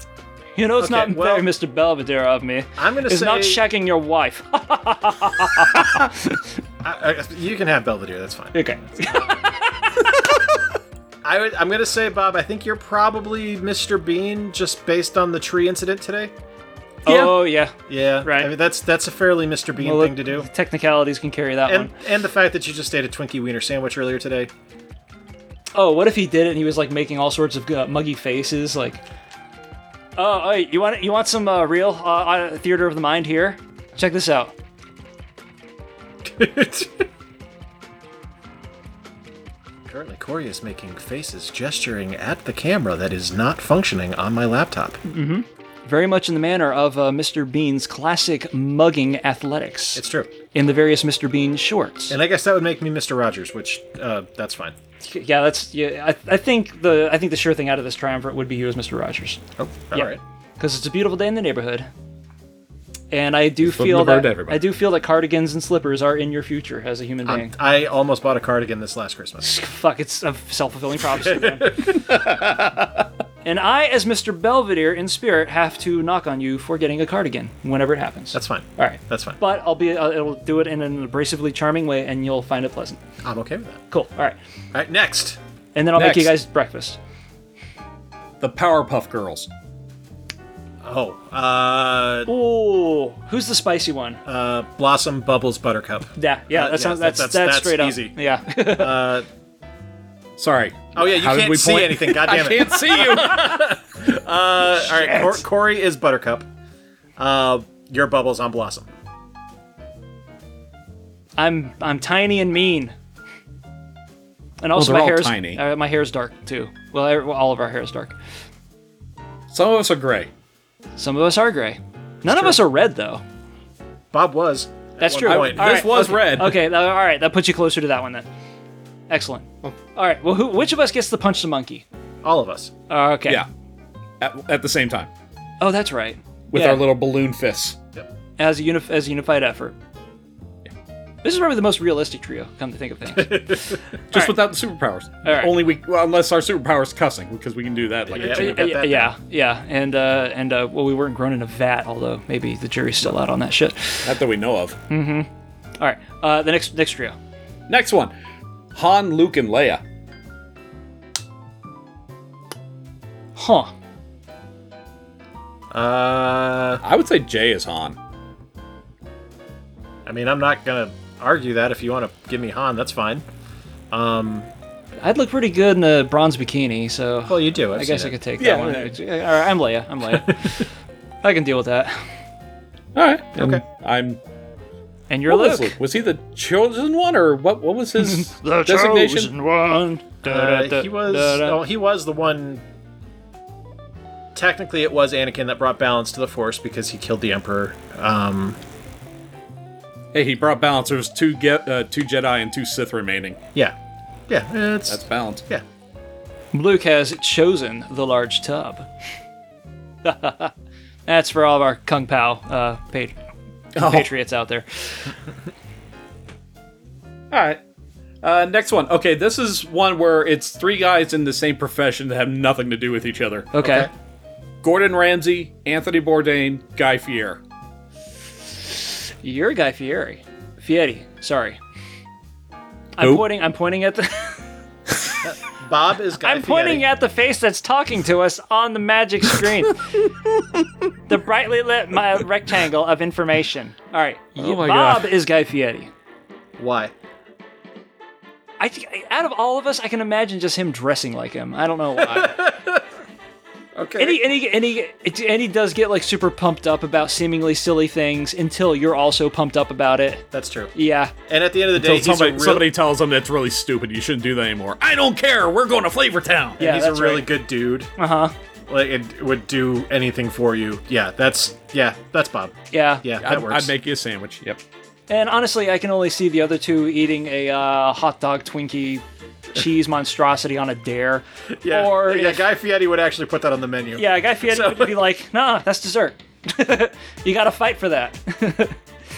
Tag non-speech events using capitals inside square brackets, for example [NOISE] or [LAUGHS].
You know, it's Okay, not well- very Mr. Belvedere of me. I'm gonna it's not say- checking your wife. [LAUGHS] I- I- you can have Belvedere. That's fine. okay. I would, I'm gonna say, Bob. I think you're probably Mr. Bean, just based on the tree incident today. Oh yeah. Yeah, Right. I mean, that's that's a fairly Mr. Bean Well, thing to do. the Technicalities can carry that And one. and the fact that you just ate a Twinkie wiener sandwich earlier today. [LAUGHS] Oh, what if he did it and he was like making all sorts of uh, muggy faces, like, "Oh, hey, you want you want some uh, real uh, uh, theater of the mind here? Check this out." Currently, Corey is making faces, gesturing at the camera that is not functioning on my laptop. Very much in the manner of uh, Mr. Bean's classic mugging athletics It's true. in the various Mr. Bean shorts. And I guess that would make me Mr. Rogers, which uh, that's fine. Yeah, that's yeah. I, I think the I think the sure thing out of this triumvirate would be you as Mr. Rogers. Oh, all right. Yeah. because it's a beautiful day in the neighborhood. And I do feel the bird that to everybody. I do feel that cardigans and slippers are in your future as a human Um, being. I almost bought a cardigan this last Christmas. Fuck, it's a self fulfilling prophecy. man. and I, as Mr. Belvedere in spirit, have to knock on you for getting a cardigan whenever it happens. That's fine. all right. That's fine. But I'll be uh, it'll do it in an abrasively charming way, and you'll find it pleasant. I'm okay with that. Cool. All right. All right, next. And then I'll make you guys Next. breakfast. The Powerpuff Girls. Oh, uh, Ooh, who's the spicy one? uh, Blossom Bubbles Buttercup. yeah, yeah, uh, that sounds, yeah, that's, that's that's- that's straight up. easy. Yeah, [LAUGHS] Sorry. Oh yeah, you How did can't we see point? [LAUGHS] anything. God damn I it! can't see [LAUGHS] you. Uh, all right, Cor- Corey is Buttercup. Uh, your bubbles on Blossom. I'm I'm tiny and mean. And also they're my all hair's tiny. Uh, my hair's dark too. Well, every, well, all of our hair is dark. Some of us are gray. Some of us are gray. None of us are red though. Bob was. That's one true. point. All this right, was okay. red. Okay, tha- all right, that puts you closer to that one then. Excellent. All right. Well, who, which of us gets to punch the monkey? All of us. Uh, okay. Yeah. At, at the same time. Oh, that's right. With Yeah. our little balloon fists. as a unif- as a unified effort. This is probably the most realistic trio. Come to think of things, Just Alright. without the superpowers. Alright. Only we, well, unless our superpowers cussing, because we can do that. Like, Yeah, a we yeah, got that. yeah, yeah, and uh, and uh, well, we weren't grown in a vat, although maybe the jury's still out on that shit. not that we know of. All right, uh, the next next trio. Next one, Han, Luke, and Leia. Huh. Uh, I would say Jay is Han. I mean, I'm not gonna argue that. If you want to give me Han, that's fine. Um, I'd look pretty good in a bronze bikini, so well, you do. I've I guess seen I it. could take Yeah, that one. yeah. All right, I'm Leia. I'm Leia. I can deal with that. All right. Okay. I'm. And you're What was Luke. Luke? Was he the chosen one, or what? What was [LAUGHS] his designation? one. Da, da, da, Uh, he was. da, da. Oh, he was the one. Technically, it was Anakin that brought balance to the Force because he killed the Emperor. Um, Hey, he brought balance. There was two get, uh, two Jedi and two Sith remaining. yeah, yeah. It's That's balance. yeah. Luke has chosen the large tub. [LAUGHS] That's for all of our Kung Pao uh, pa- Oh. patriots out there. All right. Uh, next one. Okay, this is one where it's three guys in the same profession that have nothing to do with each other. Okay. Okay. Gordon Ramsay, Anthony Bourdain, Guy Fier. You're Guy Fieri. Fieri, sorry. Who? I'm pointing I'm pointing [LAUGHS] at the Bob is. Guy I'm pointing at the face that's talking to us on the magic [LAUGHS] screen. the brightly lit my rectangle of information. All right. Oh my Bob God. is Guy Fieri. why. I think out of all of us, I can imagine just him dressing like him. I don't know why. [LAUGHS] Okay. and, he, and, he, and, he, and he does get like super pumped up about seemingly silly things until you're also pumped up about it. That's true. Yeah. And at the end of the day, Until he's a somebody, real- somebody tells them that's really stupid. You shouldn't do that anymore. I don't care. We're going to Flavor Town. Yeah, he's a that's really right. good dude. Uh huh. Like, and would do anything for you. Yeah, that's yeah, that's Bob. Yeah. Yeah, that I'd, works. I'd make you a sandwich. Yep. And honestly, I can only see the other two eating a uh, hot dog Twinkie cheese monstrosity on a dare. yeah, Or yeah, if- Guy Fieri would actually put that on the menu. Yeah, [LAUGHS] Guy Fieri So- would be like, nah, that's dessert. [LAUGHS] you gotta fight for that. [LAUGHS]